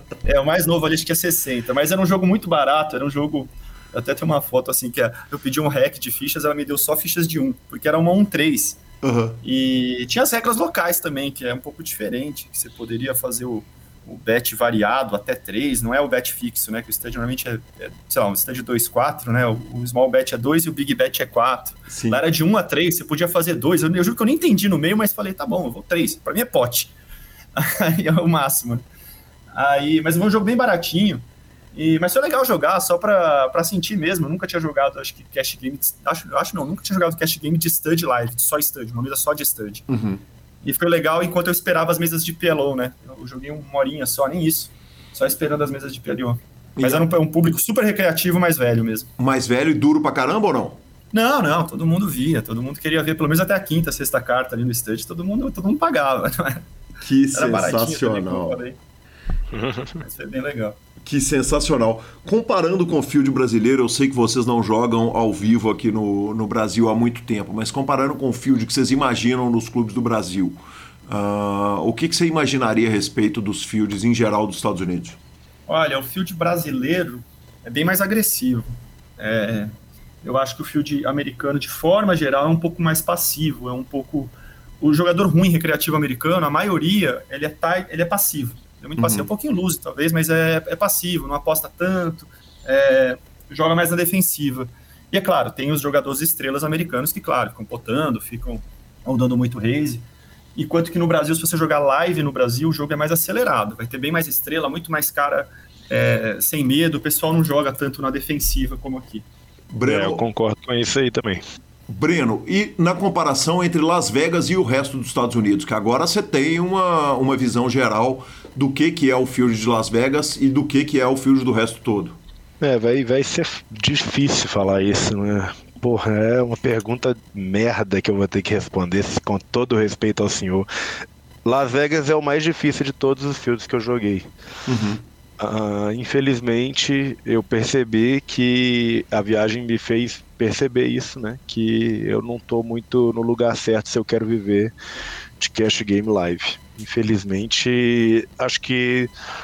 é, o mais novo ali acho que é 60. Mas era um jogo muito barato, era um jogo. Eu até tenho uma foto assim que é, eu pedi um hack de fichas, ela me deu só fichas de 1, porque era uma 1-3. Uhum. E tinha as regras locais também, que é um pouco diferente, que você poderia fazer o o bet variado até 3, não é o bet fixo, né? Que o stand normalmente é, é sei lá, um stand 2, 4, né? O, o, small bet é 2 e o big bet é 4. Sim. Lá era de 1 a 3, você podia fazer 2. Eu, eu juro que eu nem entendi no meio, mas falei, tá bom, eu vou 3. Pra mim é pote. Aí é o máximo. Aí, mas foi um jogo bem baratinho. E, mas foi legal jogar, só pra, pra sentir mesmo. Eu nunca tinha jogado, acho que cash game. Acho, acho não, nunca tinha jogado cash game de stud live, só stud, uma mesa só de stud. Uhum. E foi legal enquanto eu esperava as mesas de PLO, né? Eu joguei uma horinha só, nem isso. Só esperando as mesas de PLO. Mas era um, um, público super recreativo, mais velho mesmo. Mais velho e duro pra caramba ou não? Não, não, todo mundo via, todo mundo queria ver pelo menos até a quinta, sexta carta ali no estande, todo mundo, todo mundo pagava. Que Era sensacional. Também, Mas foi bem legal. Que sensacional. Comparando com o field brasileiro, eu sei que vocês não jogam ao vivo aqui no, no Brasil há muito tempo, mas comparando com o field que vocês imaginam nos clubes do Brasil, uh, o que, que você imaginaria a respeito dos fields em geral dos Estados Unidos? Olha, o field brasileiro é bem mais agressivo. É, eu acho que o field americano, de forma geral, é um pouco mais passivo, é um pouco... O jogador ruim recreativo americano, a maioria, ele é, ele é passivo é muito passivo, uhum. um pouquinho luz, talvez, mas é, é passivo, não aposta tanto, é, joga mais na defensiva. E é claro, tem os jogadores estrelas americanos que, claro, ficam potando, ficam dando muito raise. Enquanto que no Brasil, se você jogar live no Brasil, o jogo é mais acelerado, vai ter bem mais estrela, muito mais cara é, sem medo, o pessoal não joga tanto na defensiva como aqui. Breno, é, eu concordo com isso aí também. Breno, e na comparação entre Las Vegas e o resto dos Estados Unidos, que agora você tem uma, uma visão geral do que, que é o field de Las Vegas e do que, que é o field do resto todo? É, vai, vai ser difícil falar isso, né? Porra, é uma pergunta merda que eu vou ter que responder com todo respeito ao senhor. Las Vegas é o mais difícil de todos os fields que eu joguei. Uhum. Uh, infelizmente, eu percebi que a viagem me fez perceber isso, né? Que eu não estou muito no lugar certo se eu quero viver de cash game live. Infelizmente, acho que